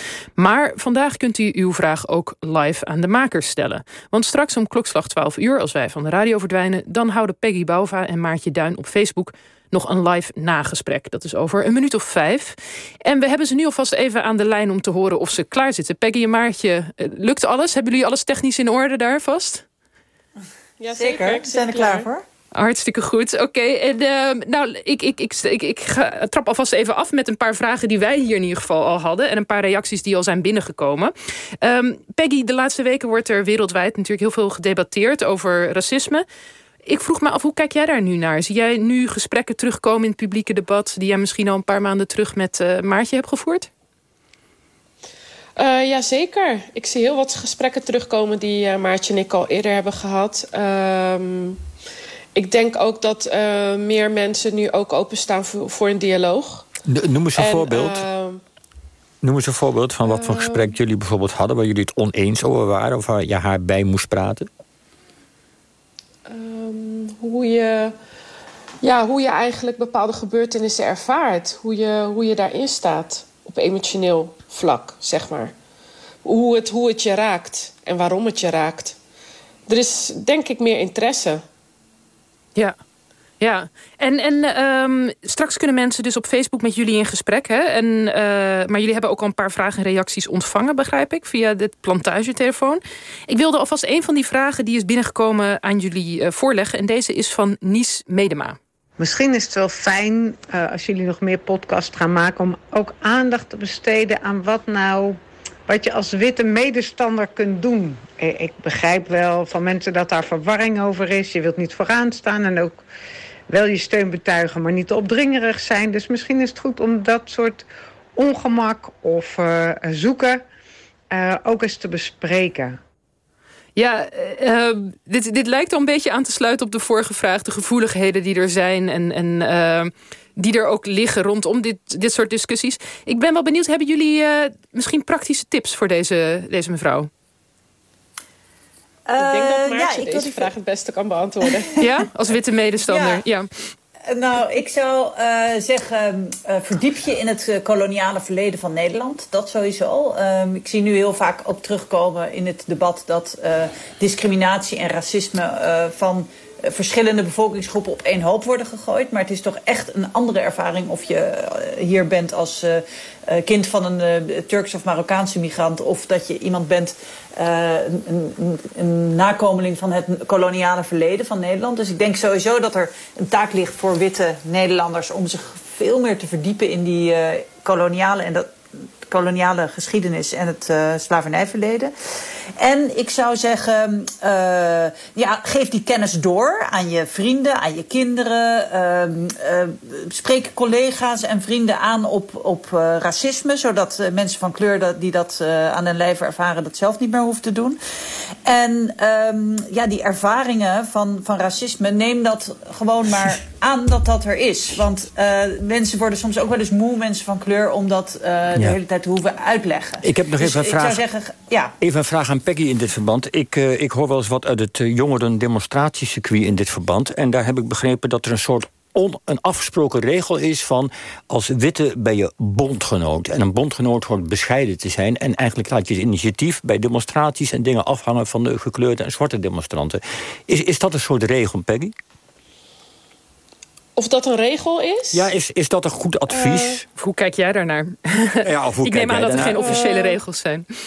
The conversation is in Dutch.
Maar vandaag kunt u uw vraag ook live aan de makers stellen. Want straks om klokslag 12 uur, als wij van de radio verdwijnen... dan houden Peggy Bouva en Maartje Duin op Facebook nog een live nagesprek. Dat is over een minuut of vijf. En we hebben ze nu alvast even aan de lijn om te horen of ze klaar zitten. Peggy en Maartje, eh, lukt alles? Hebben jullie alles technisch in orde daar vast? Ja, zeker. We zijn er klaar voor. Hartstikke goed. Oké, en uh, nou, ik, ik, ik, ik, ik ga, trap alvast even af met een paar vragen die wij hier in ieder geval al hadden. En een paar reacties die al zijn binnengekomen. Um, Peggy, de laatste weken wordt er wereldwijd natuurlijk heel veel gedebatteerd over racisme. Ik vroeg me af, hoe kijk jij daar nu naar? Zie jij nu gesprekken terugkomen in het publieke debat... die jij misschien al een paar maanden terug met uh, Maartje hebt gevoerd? Uh, ja, zeker. Ik zie heel wat gesprekken terugkomen die uh, Maartje en ik al eerder hebben gehad. Um, ik denk ook dat uh, meer mensen nu ook openstaan voor, voor een dialoog. Noem eens een en, voorbeeld. Uh, Noem eens een voorbeeld van wat voor uh, gesprek jullie bijvoorbeeld hadden... waar jullie het oneens over waren of waar je haar bij moest praten. Um, hoe, je, ja, hoe je eigenlijk bepaalde gebeurtenissen ervaart. Hoe je, hoe je daarin staat op emotioneel vlak, zeg maar. Hoe het, hoe het je raakt en waarom het je raakt. Er is denk ik meer interesse... Ja. Ja, en, en um, straks kunnen mensen dus op Facebook met jullie in gesprek. Hè? En, uh, maar jullie hebben ook al een paar vragen en reacties ontvangen, begrijp ik, via dit plantagetelefoon. Ik wilde alvast een van die vragen die is binnengekomen aan jullie uh, voorleggen. En deze is van Nies Medema. Misschien is het wel fijn uh, als jullie nog meer podcast gaan maken... om ook aandacht te besteden aan wat nou wat je als witte medestander kunt doen. Ik begrijp wel van mensen dat daar verwarring over is. Je wilt niet vooraan staan en ook wel je steun betuigen, maar niet opdringerig zijn. Dus misschien is het goed om dat soort ongemak of uh, zoeken uh, ook eens te bespreken. Ja, dit, dit lijkt al een beetje aan te sluiten op de vorige vraag. De gevoeligheden die er zijn en, en die er ook liggen rondom dit, dit soort discussies. Ik ben wel benieuwd, hebben jullie misschien praktische tips voor deze, deze mevrouw? Ik denk dat Maartje ja, deze vraag het beste kan beantwoorden. ja, als witte medestander. ja. ja. Nou, ik zou uh, zeggen, uh, verdiep je in het uh, koloniale verleden van Nederland. Dat sowieso. Um, ik zie nu heel vaak ook terugkomen in het debat dat discriminatie en racisme van verschillende bevolkingsgroepen op één hoop worden gegooid. Maar het is toch echt een andere ervaring of je eh, hier bent als uh, kind van een Turks of Marokkaanse migrant. Of dat je iemand bent, een, een, een, nakomeling van het koloniale verleden van Nederland. Dus ik denk sowieso dat er een taak ligt voor witte Nederlanders om zich veel meer te verdiepen in die koloniale en dat koloniale geschiedenis en het uh, slavernijverleden. En ik zou zeggen, uh, ja, geef die kennis door aan je vrienden, aan je kinderen. Uh, spreek collega's en vrienden aan op, op racisme, zodat mensen van kleur dat, die dat aan hun lijf ervaren, dat zelf niet meer hoeven te doen. En um, ja, die ervaringen van, van racisme, neem dat gewoon maar aan dat dat er is. Want mensen worden soms ook wel eens moe, mensen van kleur, om dat de ja. hele tijd te hoeven uitleggen. Ik heb nog dus even, een vraag, zeggen, ja. even een vraag aan Peggy in dit verband. Ik, uh, ik hoor wel eens wat uit het uh, jongeren demonstratiecircuit in dit verband. En daar heb ik begrepen dat er een soort on, een afgesproken regel is van... als witte ben je bondgenoot. En een bondgenoot hoort bescheiden te zijn. En eigenlijk laat je het initiatief bij demonstraties en dingen afhangen... van de gekleurde en zwarte demonstranten. Is, is dat een soort regel, Peggy? Of dat een regel is? Ja, is, is dat een goed advies? Uh, hoe kijk jij daarnaar? Ja, of hoe ik neem aan dat er geen officiële uh, regels zijn.